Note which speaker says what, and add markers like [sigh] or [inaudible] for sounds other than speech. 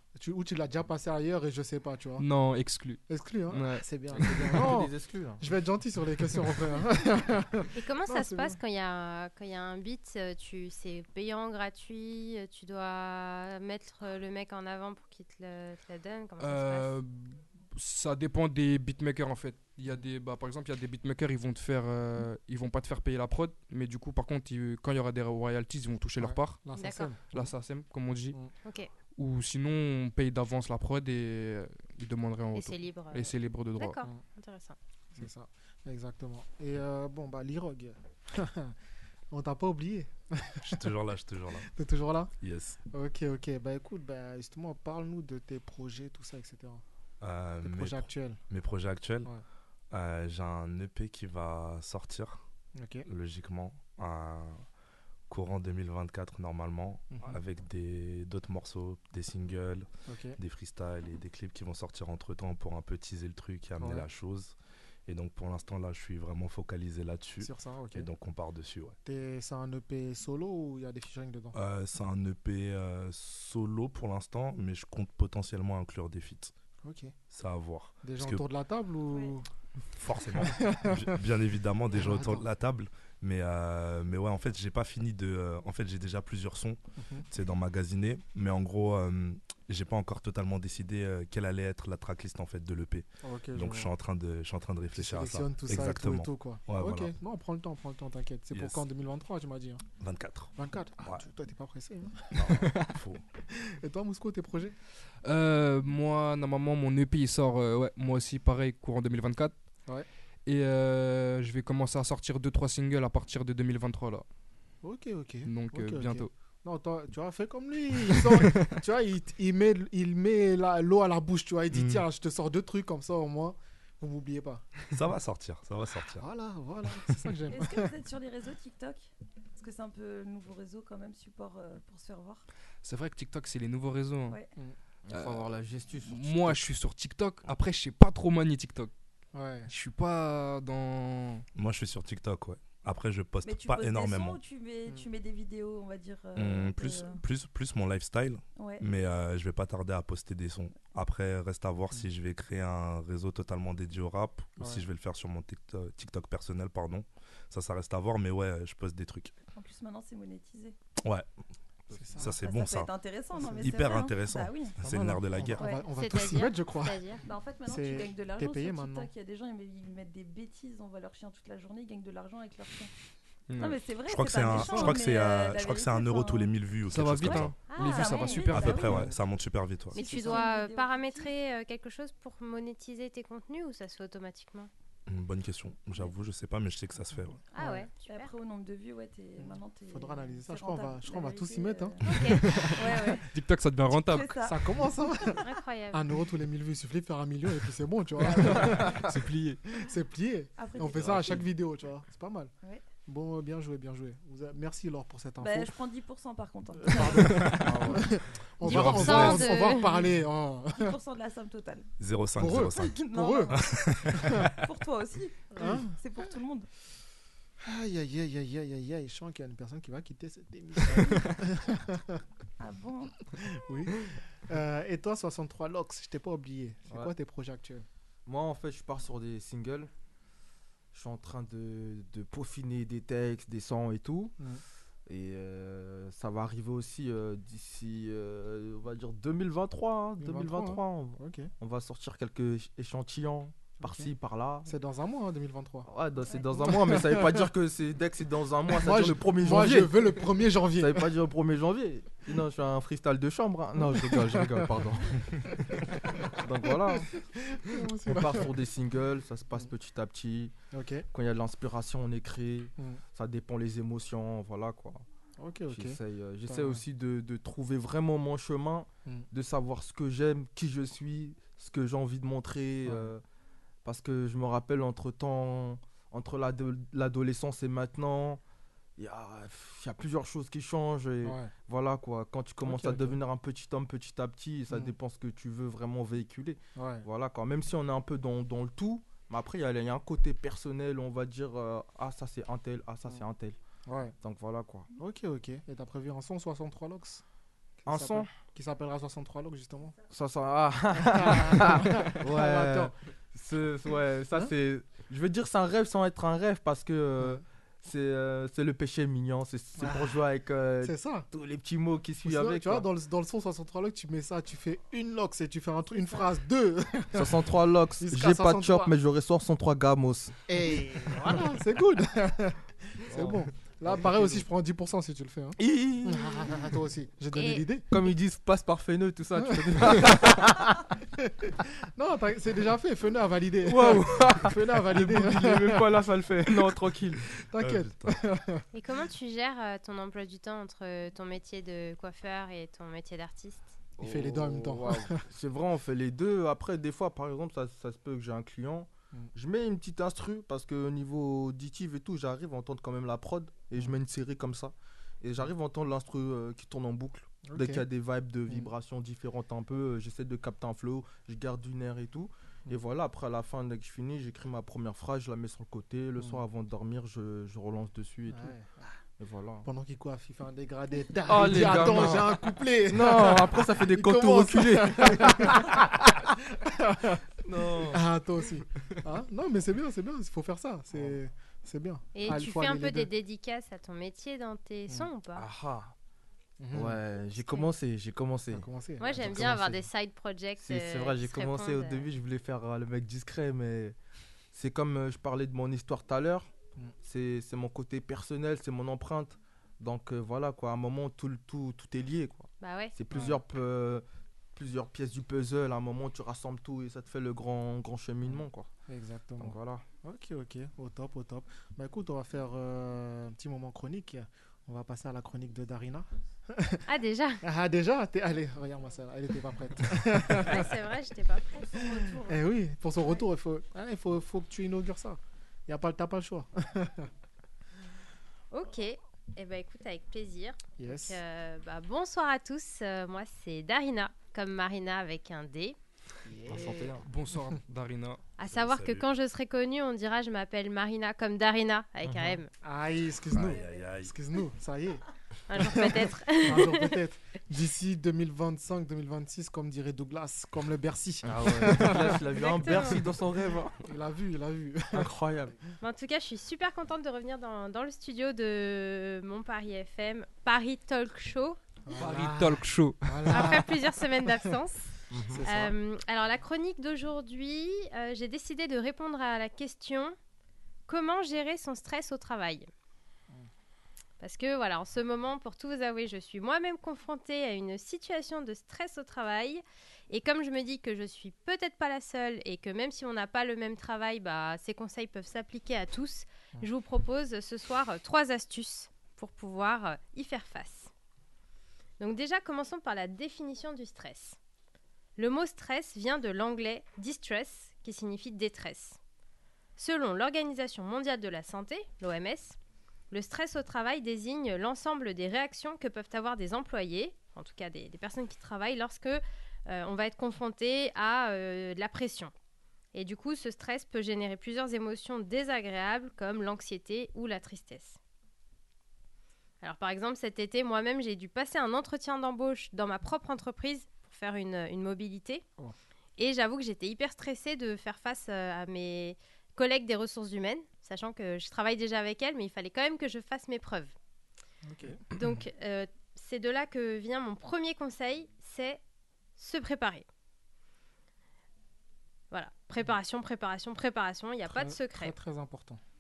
Speaker 1: Tu, ou tu l'as déjà passé ailleurs et je sais pas, tu vois.
Speaker 2: Non, exclu.
Speaker 1: Exclu, hein
Speaker 2: Ouais.
Speaker 1: Ah, C'est bien.
Speaker 2: Il y a
Speaker 1: [laughs] c'est bien.
Speaker 2: que
Speaker 1: Non,
Speaker 2: des exclus, hein.
Speaker 1: Je vais être gentil sur les questions en vrai, [laughs] hein.
Speaker 3: Et comment
Speaker 1: Non,
Speaker 3: ça se
Speaker 1: c'est
Speaker 3: passe quand il y a quand il y a un beat, euh, tu c'est payant, gratuit, euh, tu dois mettre euh, le mec en avant pour qu'il te le, te la donne. Comment ça
Speaker 2: Euh, ça dépend des beatmakers en fait. Il y a des, bah, par exemple, il y a des beatmakers, ils vont te faire, euh, ils vont pas te faire payer la prod, mais du coup, par contre, ils- quand il y aura des royalties, ils vont toucher leur
Speaker 1: Ouais,
Speaker 2: part.
Speaker 1: la SACEM. Mm.
Speaker 2: La SACEM, comme on dit.
Speaker 3: Ok.
Speaker 2: Ou sinon, on paye d'avance la prod et euh, ils demanderaient en
Speaker 3: Et
Speaker 2: retour.
Speaker 3: c'est libre, euh,
Speaker 2: Et c'est libre de droit. Mm.
Speaker 3: D'accord, intéressant.
Speaker 1: C'est ça, exactement. Et euh, bon, bah, l'Irog, [laughs] on t'a pas oublié.
Speaker 4: Je suis [laughs] toujours là, je suis toujours là.
Speaker 1: T'es toujours là
Speaker 4: Yes.
Speaker 1: Ok, ok. Bah écoute, bah, justement, parle-nous de tes projets, tout ça, etc.
Speaker 4: Euh,
Speaker 1: Tes
Speaker 4: mes
Speaker 1: projets
Speaker 4: pro-
Speaker 1: actuels.
Speaker 4: Mes projets actuels.
Speaker 1: Ouais.
Speaker 4: Euh, J'ai un EP qui va sortir,
Speaker 1: Ok.
Speaker 4: logiquement, un courant 2024 normalement,
Speaker 1: Mhm.
Speaker 4: avec des d'autres morceaux, des singles,
Speaker 1: Ok.
Speaker 4: des freestyles et des clips qui vont sortir entre temps pour un peu teaser le truc et amener
Speaker 1: Ouais.
Speaker 4: la chose. Et donc pour l'instant là, je suis vraiment focalisé là-dessus.
Speaker 1: Sur ça, ok.
Speaker 4: Et donc on part dessus, ouais.
Speaker 1: T'es- C'est un EP solo ou il y a des featuring dedans
Speaker 4: Euh, c'est un EP euh, solo pour l'instant, mais je compte potentiellement inclure des feats.
Speaker 1: Ok.
Speaker 4: Ça à voir.
Speaker 1: Des
Speaker 4: Parce
Speaker 1: gens
Speaker 4: que
Speaker 1: autour de la table ou [laughs]
Speaker 4: Forcément. Bi- Bien évidemment, des gens
Speaker 1: Alors,
Speaker 4: autour
Speaker 1: attends.
Speaker 4: de la table. Mais, euh, mais ouais, en fait, j'ai pas fini de. euh, en fait, j'ai déjà plusieurs sons,
Speaker 1: Mhm.
Speaker 4: c'est d'emmagasiner. Mais en gros, euh, j'ai pas encore totalement décidé euh, quelle allait être la tracklist en fait de l'EP.
Speaker 1: Ok, je
Speaker 4: Donc
Speaker 1: vois.
Speaker 4: je suis en train de, je suis en train de réfléchir à ça.
Speaker 1: sélectionnes tout ça et tout et
Speaker 4: Exactement.
Speaker 1: tout, quoi.
Speaker 4: Ouais,
Speaker 1: Ok,
Speaker 4: voilà.
Speaker 1: non, prends le temps, prends le temps, t'inquiète. C'est pour
Speaker 4: Yes.
Speaker 1: quand 2023, tu m'as dit. hein
Speaker 4: 24.
Speaker 1: 24 Ah,
Speaker 4: Ouais.
Speaker 1: tu- Toi, t'es pas pressé. hein
Speaker 4: Faut-
Speaker 1: [laughs] Et toi, Mousco, tes projets
Speaker 2: Euh, moi, normalement, mon EP il sort, euh, ouais, moi aussi, pareil, courant 2024.
Speaker 1: Ouais.
Speaker 2: Et euh, je vais commencer à sortir 2-3 singles à partir de 2023 là.
Speaker 1: Ok, ok.
Speaker 2: Donc, euh,
Speaker 1: Ok, ok.
Speaker 2: bientôt.
Speaker 1: Non, toi, tu vois, fais comme lui. il sort- [laughs] tu vois, il, il met, il met la- l'eau à la bouche, tu vois. Il dit,
Speaker 2: Hmm.
Speaker 4: Mm.
Speaker 1: tiens, je te sors deux trucs comme ça, au moins, vous m'oubliez pas.
Speaker 4: Ça va sortir, ça va sortir.
Speaker 1: Voilà, voilà, c'est ça que j'aime.
Speaker 5: Est-ce que vous êtes sur les réseaux TikTok Parce que c'est un peu le nouveau réseau quand même, support euh, pour se faire voir.
Speaker 2: C'est vrai que TikTok, c'est les nouveaux réseaux. hein.
Speaker 5: Ouais. Mm.
Speaker 6: Il faut avoir la gestu sur
Speaker 2: Moi, je suis sur TikTok. Après, je sais pas trop manier TikTok.
Speaker 1: Ouais.
Speaker 2: Je suis pas dans.
Speaker 4: Moi, je suis sur TikTok, ouais. Après, je poste
Speaker 5: Mais tu
Speaker 4: pas
Speaker 5: postes
Speaker 4: énormément.
Speaker 5: Des sons ou tu mets,
Speaker 1: Mm.
Speaker 5: tu mets des vidéos, on va dire. euh,
Speaker 4: Hum,
Speaker 5: de-
Speaker 4: plus, plus, plus mon lifestyle.
Speaker 5: Ouais.
Speaker 4: Mais euh, je vais pas tarder à poster des sons. Après, reste à voir si je vais créer un réseau totalement dédié au rap ou
Speaker 5: Ouais.
Speaker 4: si je vais le faire sur mon TikTok, TikTok personnel, pardon. Ça, ça reste à voir, mais ouais, je poste des trucs.
Speaker 5: En plus, maintenant, c'est monétisé.
Speaker 4: Ouais.
Speaker 5: ça.
Speaker 4: Ça, c'est
Speaker 5: Ah, ça
Speaker 4: bon,
Speaker 5: peut
Speaker 4: ça.
Speaker 5: être intéressant, non, mais c'est
Speaker 4: Hyper
Speaker 5: vrai, hein.
Speaker 4: intéressant.
Speaker 5: Bah oui.
Speaker 4: C'est le nerf de la guerre.
Speaker 1: On va- on va
Speaker 5: C'est-à-dire
Speaker 1: tous y mettre, je crois.
Speaker 5: C'est-à-dire Bah, En fait, maintenant,
Speaker 1: C'est-
Speaker 5: tu gagnes de l'argent.
Speaker 1: T'es payé
Speaker 5: sur
Speaker 1: maintenant.
Speaker 5: TikTok, Il y a des gens, ils mettent- ils mettent des bêtises, on voit leur chien toute la journée, ils gagnent de l'argent avec leur chien. Non, mais c'est vrai.
Speaker 4: Mm. Je crois que c'est
Speaker 5: pas
Speaker 4: un,
Speaker 5: méchant,
Speaker 4: je crois que
Speaker 5: mais,
Speaker 4: c'est,
Speaker 5: euh,
Speaker 4: euh,
Speaker 5: la
Speaker 4: je crois que c'est un
Speaker 5: vérité,
Speaker 4: euro
Speaker 5: enfin,
Speaker 4: tous les 1000 vues ou
Speaker 2: Ça
Speaker 4: quelque
Speaker 2: va
Speaker 4: chose
Speaker 2: vite,
Speaker 4: comme
Speaker 2: hein.
Speaker 4: ça.
Speaker 2: Les Ah, vues, ça va oui, super
Speaker 4: À peu
Speaker 2: vite.
Speaker 4: près,
Speaker 2: Ah oui.
Speaker 4: ouais. Ça monte super vite, ouais.
Speaker 3: bah Mais tu dois euh, paramétrer euh, quelque chose pour monétiser tes contenus ou ça se fait automatiquement
Speaker 4: Une bonne question. J'avoue, je sais pas, mais je sais que ça se fait. ouais.
Speaker 3: Ah ouais,
Speaker 5: Et après, au nombre de vues, ouais, t'es- maintenant, t'es.
Speaker 1: Mm. Faudra analyser ça.
Speaker 5: c'est
Speaker 1: Je crois qu'on va,
Speaker 5: rentable,
Speaker 1: je crois qu'on va
Speaker 5: la
Speaker 1: tous y mettre.
Speaker 5: vérité,
Speaker 1: Hein.
Speaker 3: [laughs]
Speaker 5: Ouais, ouais.
Speaker 2: [laughs] TikTok, ça devient rentable.
Speaker 5: C'est ça.
Speaker 1: Ça commence, hein
Speaker 5: [laughs] Incroyable.
Speaker 1: Un euro tous les 1000 vues, il suffit de faire un million et puis c'est bon, tu vois.
Speaker 2: [laughs] C'est plié.
Speaker 1: C'est plié.
Speaker 5: Après,
Speaker 1: Et on
Speaker 5: t'es
Speaker 1: fait ça à
Speaker 5: tranquille.
Speaker 1: chaque vidéo, tu vois. C'est pas mal.
Speaker 5: Ouais.
Speaker 1: Bon, bien joué, bien joué. Vous avez- Merci Laure pour cette info.
Speaker 5: Bah, je prends 10% par contre.
Speaker 1: [laughs]
Speaker 5: hein.
Speaker 1: on, va,
Speaker 5: 10%
Speaker 1: [laughs] on, va,
Speaker 5: de-
Speaker 1: on va en reparler. hein.
Speaker 5: 10% de la somme totale.
Speaker 4: 0,5,
Speaker 1: Pour eux.
Speaker 5: [laughs]
Speaker 4: 0,5.
Speaker 5: Non,
Speaker 1: [laughs] Pour eux.
Speaker 5: non. [laughs] pour toi aussi.
Speaker 1: Hein
Speaker 5: [laughs] c'est pour tout le monde.
Speaker 1: Aïe, aïe, aïe, aïe, aïe, aïe, aïe. Je sens qu'il y a une personne qui va quitter cette émission.
Speaker 5: [laughs] ah bon
Speaker 1: [laughs] Oui. Euh, et toi, 63 Lox, je t'ai pas oublié. C'est
Speaker 6: Ouais.
Speaker 1: quoi tes projets actuels
Speaker 6: Moi, en fait, je pars sur des singles. Je suis en train de, de peaufiner des textes, des sons et tout.
Speaker 1: Mhm.
Speaker 6: Et euh, ça va arriver aussi euh, d'ici, euh, on va dire 2023. hein,
Speaker 1: 2023,
Speaker 6: 2023,
Speaker 1: hein.
Speaker 6: on,
Speaker 1: Ok.
Speaker 6: on va sortir quelques éch- échantillons par-ci, par-là.
Speaker 1: C'est dans un mois, hein, 2023.
Speaker 6: Ouais, dans- c'est dans un mois, mais ça veut pas dire que c'est dès que c'est dans un mois, ça
Speaker 1: Moi,
Speaker 6: veut dire
Speaker 1: je-
Speaker 6: le 1er janvier.
Speaker 1: moi, je veux le 1er janvier.
Speaker 6: Ça veut pas dire le 1er janvier. Non, je suis un freestyle de chambre. hein. Non, je rigole, je rigole,
Speaker 1: [laughs]
Speaker 6: pardon. Donc voilà.
Speaker 1: Non, c'est
Speaker 6: On
Speaker 1: pas- Mm.
Speaker 6: part sur des singles, ça se passe petit à petit.
Speaker 1: Ok.
Speaker 6: Quand il y a de l'inspiration, on écrit.
Speaker 1: Mm.
Speaker 6: Ça dépend les émotions, voilà quoi.
Speaker 1: Ok, ok.
Speaker 6: J'essaye, euh, j'essaie
Speaker 1: Pas mal.
Speaker 6: aussi de, de trouver vraiment mon chemin,
Speaker 1: Mm.
Speaker 6: de savoir ce que j'aime, qui je suis, ce que j'ai envie de montrer.
Speaker 1: Ouais.
Speaker 6: euh, parce que je me rappelle entre temps, entre l'ado- l'adolescence et maintenant, il y a, pff, il y a plusieurs choses qui changent. Et
Speaker 1: Ouais.
Speaker 6: Voilà quoi, quand tu commences
Speaker 1: Ok,
Speaker 6: à
Speaker 1: ok.
Speaker 6: devenir un petit homme petit à petit, ça
Speaker 1: Mm.
Speaker 6: dépend ce que tu veux vraiment véhiculer.
Speaker 1: Ouais.
Speaker 6: Voilà quoi, même si on est un peu dans, dans le tout, mais après il y, a- il y a un côté personnel, on va dire euh, ah ça c'est un tel, ah ça c'est un tel.
Speaker 1: Mm. Ouais.
Speaker 6: Donc voilà quoi.
Speaker 1: Ok, ok. Et t'as prévu un son 63 Lox Qui
Speaker 6: Un
Speaker 1: s'appelle-
Speaker 6: son
Speaker 1: Qui s'appellera 63 Lox, justement
Speaker 6: Ça, ça.
Speaker 1: [laughs]
Speaker 6: Ah. [laughs] ouais.
Speaker 1: Attends.
Speaker 6: Ce- ce- ouais, ça,
Speaker 1: Hein
Speaker 6: c'est. Je veux dire, c'est un rêve sans être un rêve parce que euh, c'est euh, c'est le péché mignon. C'est c'est pour jouer avec euh,
Speaker 1: Ah. C'est ça.
Speaker 6: tous les petits mots qui
Speaker 1: Parce
Speaker 6: suivent
Speaker 1: que là,
Speaker 6: avec.
Speaker 1: tu vois,
Speaker 6: quoi.
Speaker 1: dans le, dans le son 63 Lox, tu mets ça, tu fais une Lox et tu fais un truc- une phrase,
Speaker 6: [laughs]
Speaker 1: deux.
Speaker 6: 63 locks.
Speaker 1: Jusqu'à
Speaker 6: J'ai pas de chop,
Speaker 1: 63.
Speaker 6: mais j'aurai 63 gamos. [laughs]
Speaker 1: Et voilà, c'est good. [laughs] c'est
Speaker 6: Oh.
Speaker 1: bon. Là, pareil
Speaker 6: euh,
Speaker 1: aussi, je prends 10% si tu le fais. hein. Ah, Toi aussi, j'ai donné
Speaker 6: [laughs]
Speaker 1: l'idée.
Speaker 6: Comme ils disent, passe par Feneux, tout ça. tu
Speaker 1: [laughs] non, t'as- c'est déjà fait. Feneu a validé. [laughs]
Speaker 6: Waouh.
Speaker 1: Feneu a validé.
Speaker 6: Le bouc, il est même pas là, ça le fait. Non, tranquille.
Speaker 1: T'inquiète.
Speaker 6: Ah, putain.
Speaker 1: [laughs]
Speaker 3: Et comment tu gères euh, ton emploi du temps entre euh, ton métier de coiffeur et ton métier d'artiste
Speaker 2: Oh.
Speaker 1: Il fait les deux en même temps.
Speaker 6: waouh. Oh, C'est vrai, on fait les deux. Après, des fois, par exemple, ça, ça se peut que j'ai un client.
Speaker 1: Mm.
Speaker 6: Je mets une petite instru parce que au niveau auditif et tout, j'arrive à entendre quand même la prod et
Speaker 1: Mm.
Speaker 6: je mets une série comme ça. Et j'arrive à entendre l'instru euh, qui tourne en boucle.
Speaker 1: Ok.
Speaker 6: Dès qu'il y a des vibes de
Speaker 1: Mm.
Speaker 6: vibrations différentes un peu, euh, j'essaie de capter un flow, je garde une air et tout.
Speaker 1: Mm.
Speaker 6: Et voilà, après à la fin, dès que je finis, j'écris ma première phrase, je la mets sur le côté. Le
Speaker 1: Mm.
Speaker 6: soir avant de dormir, je, je relance dessus et
Speaker 1: Ah ouais.
Speaker 6: tout. Et voilà.
Speaker 1: Pendant qu'il coiffe, il fait un dégradé. Tac,
Speaker 6: Oh,
Speaker 1: il
Speaker 6: les
Speaker 1: dit, Attends,
Speaker 6: gamins.
Speaker 1: j'ai un
Speaker 6: [laughs]
Speaker 1: couplet.
Speaker 6: Non, après, ça fait des
Speaker 1: Il
Speaker 6: contours
Speaker 1: commence. [laughs]
Speaker 6: reculés. Non.
Speaker 1: Ah, toi aussi. Hein non, mais c'est bien, c'est bien. Il faut faire ça. C'est, c'est bien.
Speaker 3: Et
Speaker 1: Ah, il
Speaker 3: tu
Speaker 1: faut
Speaker 3: fais un
Speaker 1: allier
Speaker 3: peu
Speaker 1: les
Speaker 3: des
Speaker 1: deux.
Speaker 3: dédicaces à ton métier dans
Speaker 2: Hmm.
Speaker 3: tes sons ou
Speaker 2: Ah.
Speaker 3: pas
Speaker 1: Mhm. hein.
Speaker 6: Ouais, j'ai commencé, j'ai commencé.
Speaker 3: Moi j'aime bien avoir des side projects.
Speaker 6: Si, c'est
Speaker 3: euh,
Speaker 6: vrai,
Speaker 3: qui
Speaker 6: j'ai
Speaker 3: se
Speaker 6: commencé au
Speaker 3: répondent, euh.
Speaker 6: début, je voulais faire euh, le mec discret, mais c'est comme euh, je parlais de mon histoire tout à l'heure,
Speaker 1: Mm.
Speaker 6: c'est c'est mon côté personnel, c'est mon empreinte. Donc euh, voilà, quoi, à un moment, tout, le- tout, tout est lié. Quoi.
Speaker 3: Bah ouais.
Speaker 6: C'est plusieurs, pe- plusieurs pièces du puzzle, à un moment, tu rassembles tout et ça te fait le grand, grand cheminement. Quoi.
Speaker 1: Exactement.
Speaker 6: Donc voilà.
Speaker 1: Ok, ok. Au top, au top. Bah écoute, on va faire euh, un petit moment chronique. On va passer à la chronique de Darina.
Speaker 3: Ah déjà
Speaker 1: [laughs] Ah déjà T'es- Allez, regarde-moi ça. là. Elle était pas prête.
Speaker 3: [laughs] Ouais, c'est vrai, j'étais pas prête. Pour son retour.
Speaker 1: [laughs]
Speaker 3: hein.
Speaker 1: Eh oui, pour son retour, il faut, hein, il faut, faut que tu inaugures ça. Y a pas, t'as pas le choix.
Speaker 3: Ok, et eh ben écoute avec plaisir.
Speaker 1: Yes.
Speaker 3: Donc, euh, bah, bonsoir à tous, Euh, moi c'est Darina, comme Marina avec un D.
Speaker 2: Enchanté, hein.
Speaker 6: [laughs]
Speaker 2: Bonsoir Darina.
Speaker 3: À savoir que quand je serai connue, on dira je m'appelle Marina comme Darina avec
Speaker 6: Mhm.
Speaker 3: un M.
Speaker 1: Aïe, Ah, excuse-nous.
Speaker 3: Aïe, aïe, aïe.
Speaker 1: Excuse-nous, ça y est.
Speaker 3: Un jour peut-être.
Speaker 1: Un jour peut-être. D'ici 2025-2026, comme dirait Douglas, comme le Bercy.
Speaker 6: Ah ouais, Douglas, il a vu un Exactement. Bercy dans son rêve, hein.
Speaker 1: Il a vu, il a vu.
Speaker 6: Incroyable.
Speaker 3: Mais en tout cas, je suis super contente de revenir dans, dans le studio de mon Paris FM, Paris Talk Show.
Speaker 2: Paris Talk Show.
Speaker 6: Ah.
Speaker 3: Après plusieurs semaines d'absence.
Speaker 6: [laughs]
Speaker 2: C'est ça.
Speaker 3: Euh, alors, la chronique d'aujourd'hui, euh, j'ai décidé de répondre à la question comment gérer son stress au travail Parce que, voilà, en ce moment, pour tout vous avouer, je suis moi-même confrontée à une situation de stress au travail. Et comme je me dis que je suis peut-être pas la seule et que même si on n'a pas le même travail, bah, ces conseils peuvent s'appliquer à tous, je vous propose ce soir euh, trois astuces pour pouvoir euh, y faire face. Donc déjà, commençons par la définition du stress. Le mot stress vient de l'anglais distress, qui signifie détresse. Selon l'Organisation mondiale de la santé, l'OMS, le stress au travail désigne l'ensemble des réactions que peuvent avoir des employés, en tout cas des, des personnes qui travaillent, lorsque euh, on va être confronté à euh, de la pression. Et du coup, ce stress peut générer plusieurs émotions désagréables comme l'anxiété ou la tristesse. Alors par exemple, cet été, moi-même, j'ai dû passer un entretien d'embauche dans ma propre entreprise pour faire une, une mobilité.
Speaker 1: Oh.
Speaker 3: Et j'avoue que j'étais hyper stressée de faire face euh, à mes
Speaker 1: [clears throat]
Speaker 3: collègues des ressources humaines, sachant que je travaille déjà avec elles, mais il fallait quand même que je fasse mes preuves. Donc, euh, c'est de là que vient mon premier conseil, c'est se préparer. Voilà, préparation, préparation, préparation, il n'y a pas de
Speaker 1: Très-
Speaker 3: secret.
Speaker 1: Très, Mm. très important.